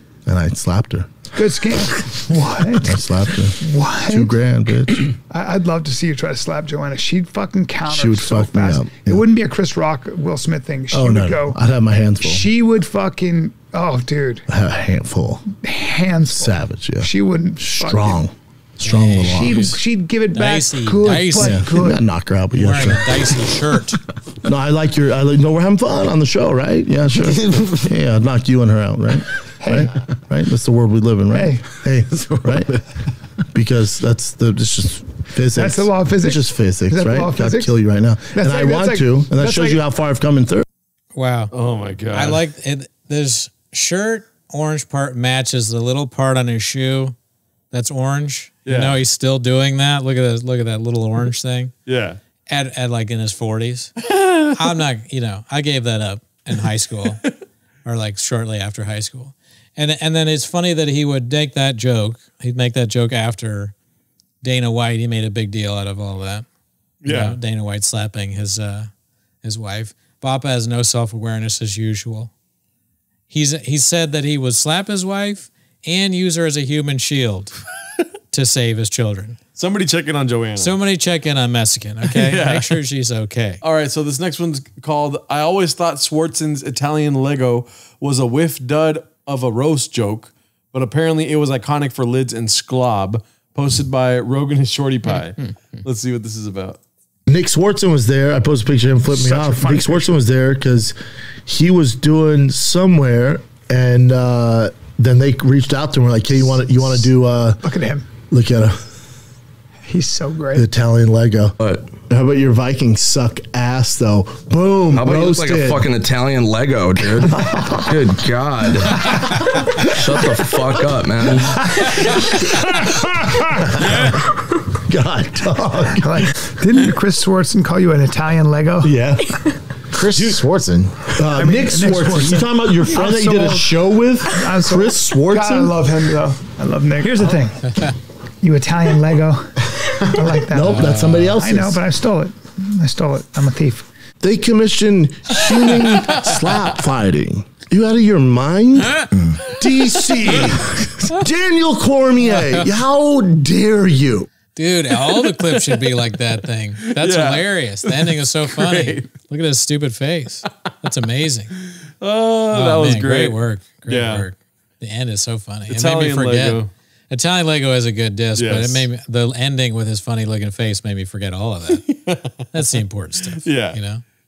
And I slapped her. Good scam. What? I slapped her. What? Two grand, bitch. I- I'd love to see you try to slap Joanna. She'd fucking counter. She would so fuck me fast. up, It wouldn't be a Chris Rock, Will Smith thing. She oh, would no, no. go. I'd have my hands full. She would fucking. Oh, dude, I have a handful. hands. full. Savage, yeah. She wouldn't. fucking- Strong. Strong little She'd, arms. she'd give it back Dicey, good, dicey. but good. Not knock her out, but yeah, Wearing sure. a dicey shirt. No, I like your. I like. No, we're having fun on the show, right? Yeah, sure. yeah, I'd knock you and her out, right? Right, right. That's the world we live in, right? Hey, right. Because that's the. It's just physics. That's the law of physics. It's just physics, Is that the right? law of Got to physics? kill you right now, That's and like- I that's want like- to, and that that's shows like- you how far I've come in third. Wow. Oh my god. I like it. This shirt orange part matches the little part on his shoe That's orange. Yeah. You know, he's still doing that. Look at that. Look at that little orange thing. Yeah. At, at like in his forties. I'm not. You know, I gave that up in high school, or like shortly after high school. And and then it's funny that he would make that joke. He'd make that joke after Dana White. He made a big deal out of all that. You Yeah. know, Dana White slapping his uh his wife. Papa has no self awareness as usual. He's he said that he would slap his wife and use her as a human shield to save his children. Somebody check in on Joanna. Somebody check in on Mexican, okay? Yeah. Make sure she's okay. All right, so this next one's called I always thought Swardson's Italian Lego was a whiff dud of a roast joke, but apparently it was iconic for lids and sklob. Posted by Rogan and Shorty Pie. Let's see what this is about. Nick Swardson was there. I posted a picture of him flipped me Such a off. Nick Swardson was there because he was doing somewhere, and uh, then they reached out to him like, "Hey, you want to you want to do? Uh, Look at him. Look at him, He's so great. the Italian Lego." But how about your Vikings suck ass though? Boom. How about you look like a fucking Italian Lego, dude? Good God. Shut the fuck up, man. God, dog. Like, didn't Chris Swardson call you an Italian Lego? Yeah. Chris Swardson. Uh, I mean, Nick Swardson. You talking about your friend I'm that you did a so- show with? I'm so- Chris God, I love him though. I love Nick. Here's the thing. You Italian Lego. I like that. Nope, that's somebody uh, else's. I know, but I stole it. I stole it. I'm a thief. They commissioned human slap fighting. You out of your mind? DC. Daniel Cormier. How dare you? Dude, all the clips should be like that thing. That's Yeah. hilarious. The ending is so funny. Great. Look at his stupid face. That's amazing. Oh, that oh, was man, great. work. Great Yeah. work. The end is so funny. Italian it made me forget. Lego. Italian Lego is a good disc, but it made me, the ending with his funny looking face made me forget all of that. That's the important stuff. Yeah. You know?